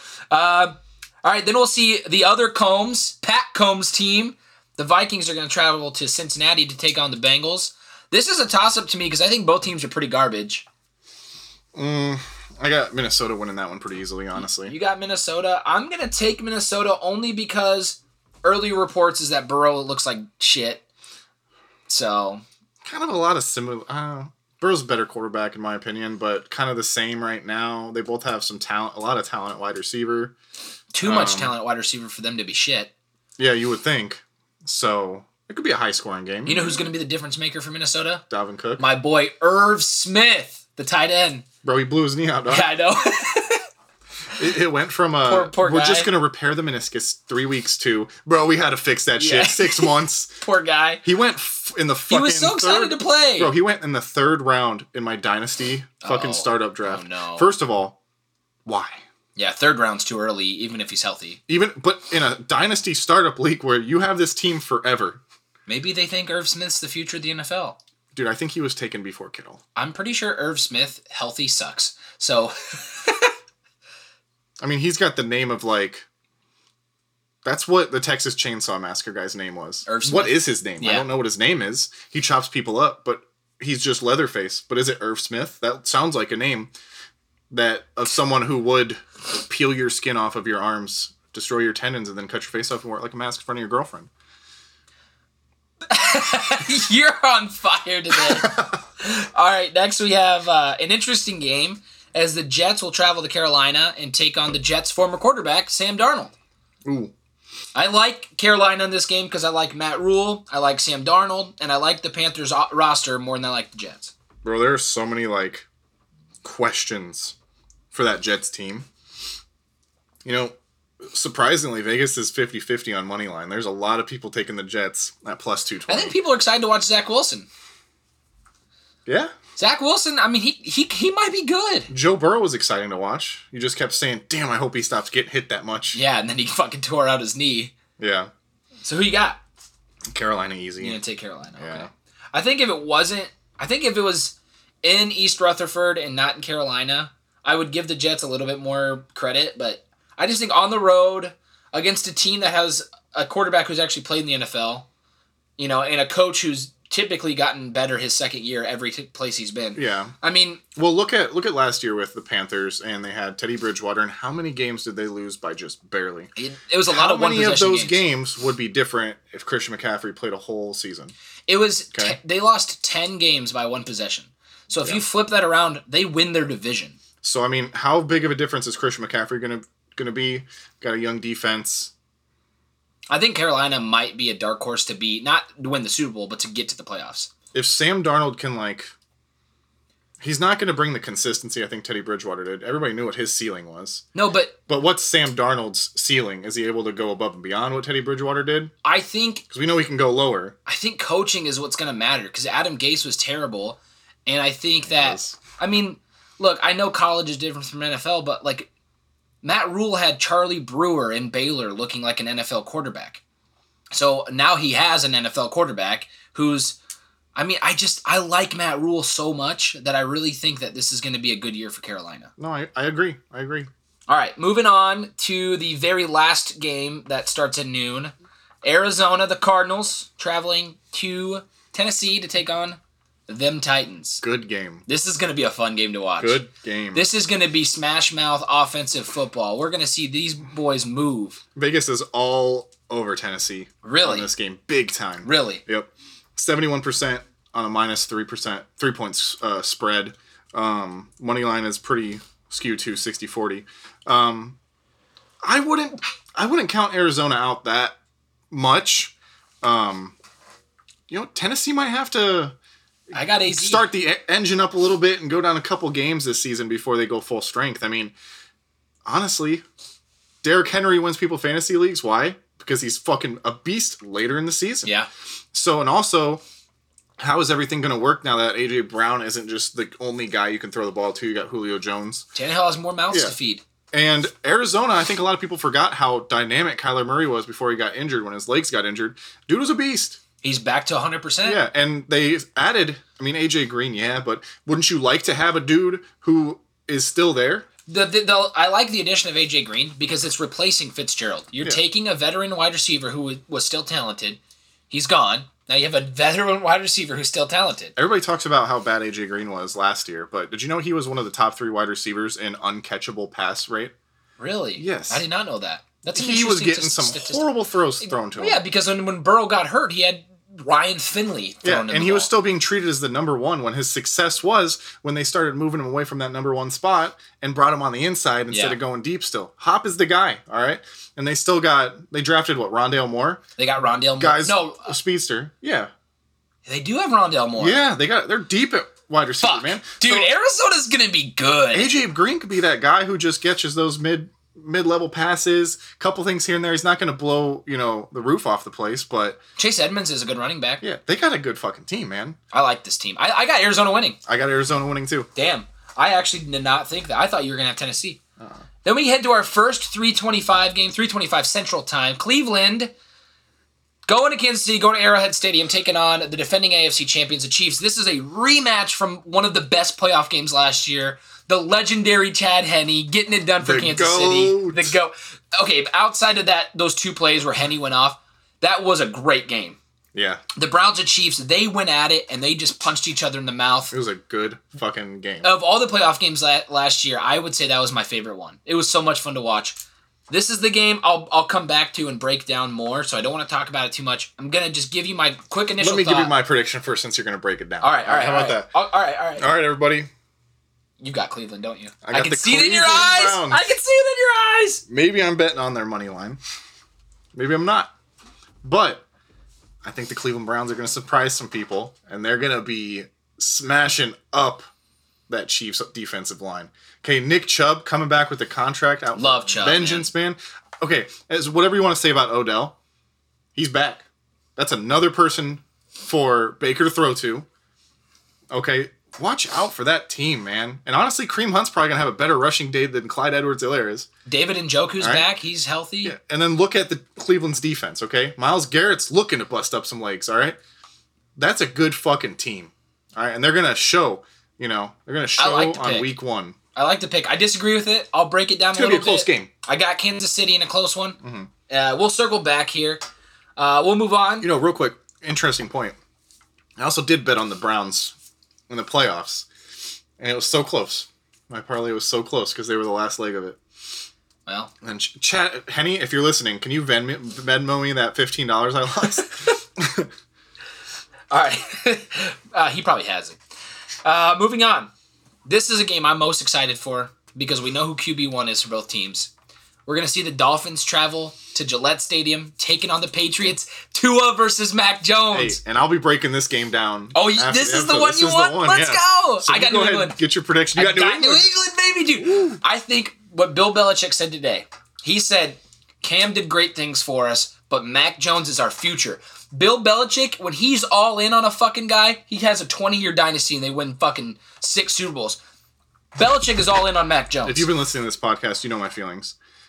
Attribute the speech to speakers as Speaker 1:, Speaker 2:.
Speaker 1: Uh, all right, then we'll see the other Combs, Pat Combs team. The Vikings are going to travel to Cincinnati to take on the Bengals. This is a toss up to me because I think both teams are pretty garbage.
Speaker 2: I got Minnesota winning that one pretty easily, honestly.
Speaker 1: You got Minnesota. I'm going to take Minnesota only because early reports is that Burrow looks like shit. So
Speaker 2: Kind of a lot of similar. Uh, Burrow's a better quarterback in my opinion, but kind of the same right now. They both have some talent, a lot of talent at wide receiver.
Speaker 1: too much
Speaker 2: Um,
Speaker 1: talent at wide receiver for them to be shit.
Speaker 2: Yeah, you would think. So it could be a high scoring game.
Speaker 1: You know who's going to be the difference maker for Minnesota?
Speaker 2: Dalvin Cook,
Speaker 1: My boy Irv Smith, the tight end.
Speaker 2: bro, he blew his knee out. Dog.
Speaker 1: Yeah, I know.
Speaker 2: It, it went from uh,
Speaker 1: Poor- poor
Speaker 2: we're just
Speaker 1: guy.
Speaker 2: gonna repair the meniscus three weeks to bro, we had to fix that
Speaker 1: Yeah.
Speaker 2: shit six months.
Speaker 1: Poor guy.
Speaker 2: He went f- in the
Speaker 1: He
Speaker 2: fucking.
Speaker 1: was so excited
Speaker 2: third-
Speaker 1: to play.
Speaker 2: Bro, he went in the third round in my dynasty fucking
Speaker 1: Oh.
Speaker 2: startup draft.
Speaker 1: Oh, no.
Speaker 2: First of all, why?
Speaker 1: yeah, third round's too early, even if he's healthy.
Speaker 2: Even but in a dynasty startup league where you have this team forever,
Speaker 1: Maybe they think Irv Smith's the future of the NFL.
Speaker 2: dude. I think he was taken before Kittle.
Speaker 1: I'm pretty sure Irv Smith healthy sucks. So
Speaker 2: I mean, he's got the name of like. That's what the Texas Chainsaw Massacre guy's name was.
Speaker 1: Irv Smith.
Speaker 2: What is his name? I
Speaker 1: Yeah.
Speaker 2: don't know what his name is. He chops people up, but he's just Leatherface. But is it Irv Smith? That sounds like a name that of someone who would peel your skin off of your arms, destroy your tendons, and then cut your face off and wear it like a mask in front of your girlfriend.
Speaker 1: you're on fire today. All right, next we have uh, an interesting game as the Jets will travel to Carolina and take on the Jets' former quarterback, Sam Darnold.
Speaker 2: Ooh,
Speaker 1: I like Carolina in this game because I like Matt Rule, I like Sam Darnold, and I like the Panthers o- roster more than I like the Jets.
Speaker 2: bro, there are so many like questions for that Jets team. You know, surprisingly, Vegas is 50 50 on money line. There's a lot of people taking the Jets at plus
Speaker 1: I
Speaker 2: 220.
Speaker 1: think people are excited to watch Zach Wilson.
Speaker 2: yeah.
Speaker 1: Zach Wilson, I mean, he he, he might be good.
Speaker 2: Joe Burrow was exciting to watch. You just kept saying, damn, I hope he stops getting hit that much.
Speaker 1: Yeah, and then he fucking tore out his knee.
Speaker 2: Yeah.
Speaker 1: So who you got?
Speaker 2: Carolina easy.
Speaker 1: You gonna take Carolina? Okay.
Speaker 2: Yeah.
Speaker 1: I think if it wasn't, I think if it was in East Rutherford and not in Carolina, I would give the Jets a little bit more credit. But I just think on the road against a team that has a quarterback who's actually played in the NFL, you know, and a coach who's typically gotten better his second year every t- place he's been.
Speaker 2: Yeah.
Speaker 1: I mean,
Speaker 2: Well, look at look at last year with the Panthers, and they had Teddy Bridgewater. And how many games did they lose by just barely?
Speaker 1: it, it was a lot
Speaker 2: How
Speaker 1: of one
Speaker 2: many of
Speaker 1: possession
Speaker 2: those
Speaker 1: games.
Speaker 2: games. would be different if Christian McCaffrey played a whole season?
Speaker 1: It was te-
Speaker 2: Okay.
Speaker 1: they lost ten games by one possession. So if you flip that around, they win their division.
Speaker 2: So I mean, how big of a difference is Christian McCaffrey gonna gonna be? Got a young defense.
Speaker 1: I think Carolina might be a dark horse to be not to win the Super Bowl, but to get to the playoffs.
Speaker 2: If Sam Darnold can like, he's not gonna bring the consistency I think Teddy Bridgewater did. Everybody knew what his ceiling was.
Speaker 1: No, but
Speaker 2: But what's Sam Darnold's ceiling? Is he able to go above and beyond what Teddy Bridgewater did?
Speaker 1: I think
Speaker 2: Because we know he can go lower.
Speaker 1: I think coaching is what's going to matter because Adam Gase was terrible, and I think that
Speaker 2: Yes.
Speaker 1: I mean, look, I know college is different from NFL, but like Matt Rule had Charlie Brewer in Baylor looking like an NFL quarterback. So now he has an NFL quarterback who's I mean, I just I like Matt Rule so much that I really think that this is going to be a good year for Carolina.
Speaker 2: No, I, I agree. I agree.
Speaker 1: All right, moving on to the very last game that starts at noon. Arizona, the Cardinals, traveling to Tennessee to take on them Titans.
Speaker 2: Good game.
Speaker 1: This is going to be a fun game to watch.
Speaker 2: Good game.
Speaker 1: This is going to be smash mouth offensive football. We're going to see these boys move.
Speaker 2: Vegas is all over Tennessee on
Speaker 1: Really?
Speaker 2: this game, big time.
Speaker 1: Really?
Speaker 2: Yep, seventy-one percent on a minus three percent three points uh, spread. Um, money line is pretty skewed to 60-40. Um, I wouldn't I wouldn't count Arizona out that much. Um, you know, Tennessee might have to
Speaker 1: I got AZ.
Speaker 2: start the e- engine up a little bit and go down a couple games this season before they go full strength. I mean, honestly, Derrick Henry wins people fantasy leagues. Why? Because he's fucking a beast later in the season.
Speaker 1: Yeah.
Speaker 2: So, and also, how is everything going to work now that AJ Brown isn't just the only guy you can throw the ball to? You got Julio Jones.
Speaker 1: Tannehill has more mouths
Speaker 2: Yeah.
Speaker 1: to feed.
Speaker 2: And Arizona, I think a lot of people forgot how dynamic Kyler Murray was before he got injured when his legs got injured. Dude was a beast.
Speaker 1: He's back to 100%.
Speaker 2: Yeah, and they added, I mean, AJ Green, yeah, but wouldn't you like to have a dude who is still there?
Speaker 1: The, the, the I like the addition of AJ Green because it's replacing Fitzgerald. You're taking a veteran wide receiver who was- was still talented. He's gone. Now you have a veteran wide receiver who's still talented.
Speaker 2: Everybody talks about how bad AJ Green was last year, but did you know he was one of the top three wide receivers in uncatchable pass rate?
Speaker 1: Really?
Speaker 2: Yes.
Speaker 1: I did not know that. That's an
Speaker 2: he was
Speaker 1: interesting
Speaker 2: getting
Speaker 1: st-
Speaker 2: some
Speaker 1: statistic.
Speaker 2: horrible throws thrown to him.
Speaker 1: Well, yeah, because when, when Burrow got hurt, he had Ryan Finley thrown
Speaker 2: Yeah,
Speaker 1: in
Speaker 2: and
Speaker 1: the
Speaker 2: he was
Speaker 1: ball.
Speaker 2: still being treated as the number one when his success was when they started moving him away from that number one spot and brought him on the inside instead
Speaker 1: Yeah.
Speaker 2: of going deep still. Hop is the guy, all right? And they still got, they drafted what, Rondale Moore?
Speaker 1: They got Rondale Moore.
Speaker 2: Guys,
Speaker 1: No,
Speaker 2: a speedster. Yeah.
Speaker 1: they do have Rondale Moore.
Speaker 2: Yeah, they got, they're deep at wide receiver,
Speaker 1: Fuck.
Speaker 2: man.
Speaker 1: Dude,
Speaker 2: So
Speaker 1: Arizona's going to be good.
Speaker 2: AJ Green could be that guy who just gets us those mid mid level passes, couple things here and there. He's not going to blow, you know, the roof off the place, but
Speaker 1: Chase Edmonds is a good running back.
Speaker 2: yeah, they got a good fucking team, man.
Speaker 1: I like this team. I, I got Arizona winning.
Speaker 2: I got Arizona winning too.
Speaker 1: Damn. I actually did not think that. I thought you were going to have Tennessee.
Speaker 2: Uh-uh.
Speaker 1: Then we head to our first 325 game, 325 Central Time. Cleveland going to Kansas City, going to Arrowhead Stadium, taking on the defending AFC champions, the Chiefs. This is a rematch from one of the best playoff games last year. The legendary Chad Henney getting it done for
Speaker 2: The
Speaker 1: Kansas City.
Speaker 2: GOAT.
Speaker 1: The go. Okay, but outside of that, those two plays where Henney went off, that was a great game.
Speaker 2: Yeah.
Speaker 1: The Browns and Chiefs, they went at it and they just punched each other in the mouth
Speaker 2: It was a good fucking game.
Speaker 1: of all the playoff games la- last year, I would say that was my favorite one. It was so much fun to watch. This is the game I'll I'll come back to and break down more, so I don't want to talk about it too much. I'm gonna just give you my quick initial.
Speaker 2: Let me give you
Speaker 1: thought.
Speaker 2: my prediction first since you're going to break it down.
Speaker 1: All right, all right.
Speaker 2: How
Speaker 1: all
Speaker 2: about
Speaker 1: right.
Speaker 2: that?
Speaker 1: All all right, all right.
Speaker 2: All right, everybody.
Speaker 1: You've got Cleveland, don't you? I,
Speaker 2: got
Speaker 1: can
Speaker 2: the
Speaker 1: see it in your
Speaker 2: Cleveland
Speaker 1: eyes.
Speaker 2: Browns.
Speaker 1: I can see it in your eyes.
Speaker 2: Maybe I'm betting on their money line. Maybe I'm not. But I think the Cleveland Browns are going to surprise some people, and they're going to be smashing up that Chiefs defensive line. Okay, Nick Chubb coming back with the contract out. for
Speaker 1: Love Chubb,
Speaker 2: Vengeance, man. Okay, as whatever you want to say about Odell, he's back. That's another person for Baker to throw to. Okay, watch out for that team, man. And honestly, Cream Hunt's probably going to have a better rushing day than Clyde Edwards Hilaire is.
Speaker 1: David and Joku's
Speaker 2: right.
Speaker 1: back. He's healthy.
Speaker 2: And then look at the Cleveland's defense, okay? Miles Garrett's looking to bust up some legs, all right? That's a good fucking team. All right, and they're going to show, you know, they're going to show
Speaker 1: like the
Speaker 2: on
Speaker 1: pick.
Speaker 2: week 1.
Speaker 1: I like the pick. I disagree with it. I'll break it down
Speaker 2: It's
Speaker 1: a
Speaker 2: going to
Speaker 1: little
Speaker 2: be a close
Speaker 1: bit.
Speaker 2: game. Mm-hmm.
Speaker 1: I got Kansas City in a close one. Uh, we'll circle back here. Uh, we'll move on.
Speaker 2: You know, real quick, interesting point. I also did bet on the Browns in the playoffs, and it was so close. My parlay was so close because they were the last leg of it.
Speaker 1: Well,
Speaker 2: And Ch- Chad Henny, if you're listening, can you Venmo, Venmo me that fifteen dollars I lost?
Speaker 1: All right. uh, he probably has it. Uh, moving on. This is a game I'm most excited for because we know who QB1 is for both teams. We're going to see the Dolphins travel to Gillette Stadium, taking on the Patriots. Tua versus Mac
Speaker 2: hey,
Speaker 1: Jones.
Speaker 2: and I'll be breaking this game down.
Speaker 1: Oh, you-
Speaker 2: after
Speaker 1: this is the
Speaker 2: episode.
Speaker 1: one
Speaker 2: This
Speaker 1: you
Speaker 2: is the
Speaker 1: want?
Speaker 2: one,
Speaker 1: Let's
Speaker 2: yeah.
Speaker 1: go.
Speaker 2: So
Speaker 1: I
Speaker 2: you
Speaker 1: got
Speaker 2: go
Speaker 1: New
Speaker 2: ahead
Speaker 1: England.
Speaker 2: and Get your prediction. You got, New,
Speaker 1: got
Speaker 2: England.
Speaker 1: New England, baby, dude. I think what Bill Belichick said today, he said, Cam did great things for us, but Mac Jones is our future. Bill Belichick, when he's all in on a fucking guy, he has a 20 year dynasty and they win fucking six Super Bowls. Belichick is all in on Mac Jones.
Speaker 2: If you've been listening to this podcast, you know my feelings.